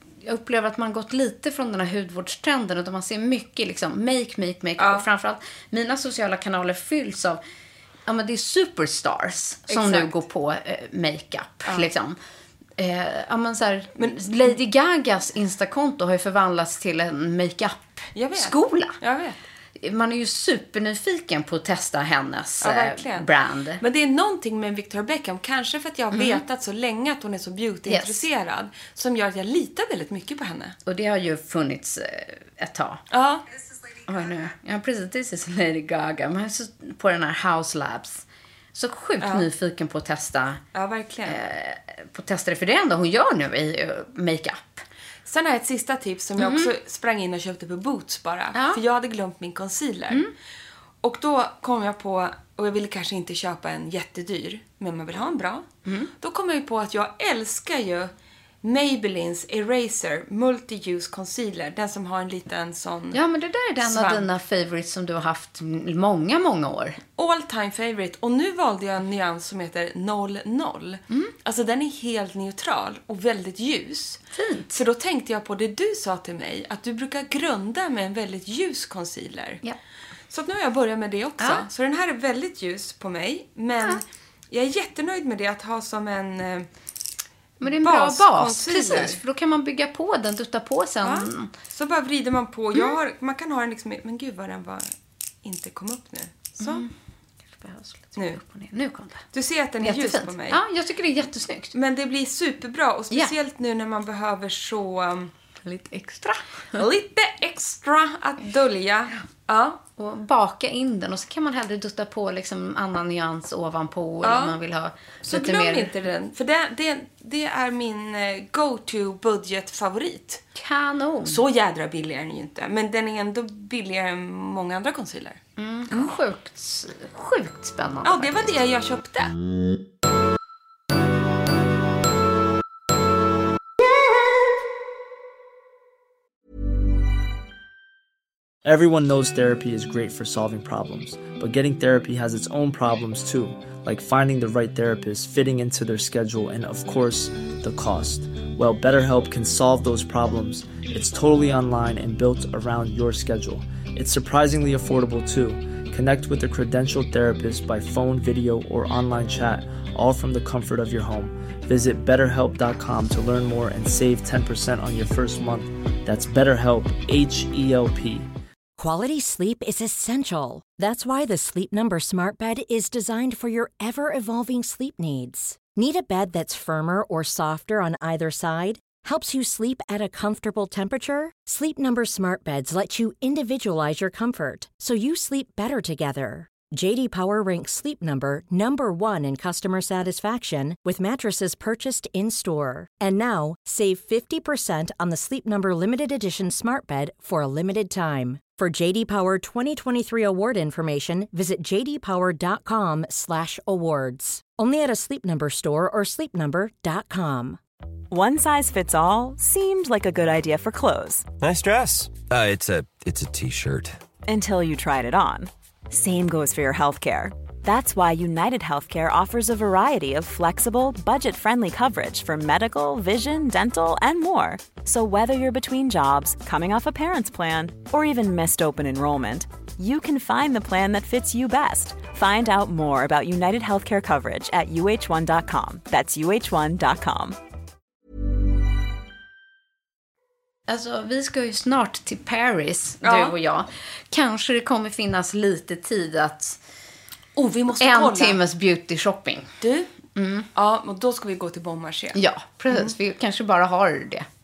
Jag upplever att man gått lite från den här hudvårdstrenden och man ser mycket liksom make, make, make. Ja. Och framförallt mina sociala kanaler fylls av Ja, men det är superstars som Exakt. nu går på eh, makeup. Liksom. Eh, ja, men så här, Lady Gagas Instakonto har ju förvandlats till en Jag vet. makeup-skola. Jag vet. Man är ju supernyfiken på att testa hennes Ja, eh, brand. Men det är någonting med Victoria Beckham, kanske för att jag har Mm. vetat så länge att hon är så beautyintresserad, som gör att jag litar väldigt mycket på henne. Och det har ju funnits eh, ett tag. Ja, Oj, nu. Ja, precis. This is Lady Gaga. Jag är så, på den här House Labs. Så sjukt nyfiken på att testa ja verkligen. eh, på att testa det. För det enda hon gör nu i eh, makeup. Sen har jag ett sista tips som jag också sprang in och köpte på Boots bara. Mhm. Ja. Mm. För jag hade glömt min concealer. Och då kom jag på, och jag ville kanske inte köpa en jättedyr, men man vill ha en bra. Mm. Då kom jag ju på att jag älskar ju Maybellines Eraser Multi-Use Concealer. Den som har en liten sån Ja, men det där är den svamp. av dina favorites som du har haft många, många år. all time favorite. Och nu valde jag en nyans som heter 00. Mm. Alltså den är helt neutral och väldigt ljus. Fint. För då tänkte jag på det du sa till mig, att du brukar grunda med en väldigt ljus concealer. Ja. Så att nu har jag börjat med det också. Ja. Så den här är väldigt ljus på mig. Men jag är jättenöjd med det att ha som en... Men det är en bra bas. Precis, för då kan man bygga på den, dutta på sen. Ja. Så bara vrider man på. Mm. Jag har, man kan ha den liksom... Men gud vad den var, inte kom upp nu. Så. Mm. Nu. Nu kom det. Du ser att den är ljus på mig. Ja, jag tycker det är jättesnyggt. Men det blir superbra. Och speciellt nu när man behöver så... um, Lite extra. lite extra att dölja. Ja. Och baka in den och så kan man hellre dutta på liksom annan nyans ovanpå Ja. om man vill ha Så lite glöm mer inte den. För det, det, det är min eh, go-to budgetfavorit. kanon. Så jädra billig är den ju inte. Men den är ändå billigare än många andra concealer. Mm. Sjukt, sjukt spännande. Ja, det var det jag köpte. Everyone knows therapy is great for solving problems, but getting therapy has its own problems too, like finding the right therapist, fitting into their schedule, and of course, the cost. Well, BetterHelp can solve those problems. It's totally online and built around your schedule. It's surprisingly affordable too. Connect with a credentialed therapist by phone, video, or online chat, all from the comfort of your home. Visit betterhelp.com to learn more and save 10% on your first month. That's BetterHelp, H E L P. Quality sleep is essential. That's why the Sleep Number Smart Bed is designed for your ever evolving sleep needs. Need a bed that's firmer or softer on either side? Helps you sleep at a comfortable temperature? Sleep Number Smart Beds let you individualize your comfort so you sleep better together. JD Power ranks Sleep Number number 1 in customer satisfaction with mattresses purchased in-store. And now, save 50% on the Sleep Number limited edition Smart Bed for a limited time. For JD Power 2023 award information, visit jdpower.com/awards. Only at a Sleep Number store or sleepnumber.com. One size fits all seemed like a good idea for clothes Nice dress. Uh, it's a it's a t-shirt. until you tried it on. Same goes for your healthcare. That's why United Healthcare offers a variety of flexible, budget friendly coverage for medical, vision, dental, and more. So, whether you're between jobs, coming off a parent's plan, or even missed open enrollment, you can find the plan that fits you best. Find out more about United Healthcare coverage at uh1.com. That's uh1.com. Alltså, vi ska ju snart till Paris, Ja. du och jag. Kanske det kommer finnas lite tid att... Oh, vi måste En kolla. timmes beauty shopping. Du? Ja, och då ska vi gå till Bon Marché. Ja, precis. Vi kanske bara har det.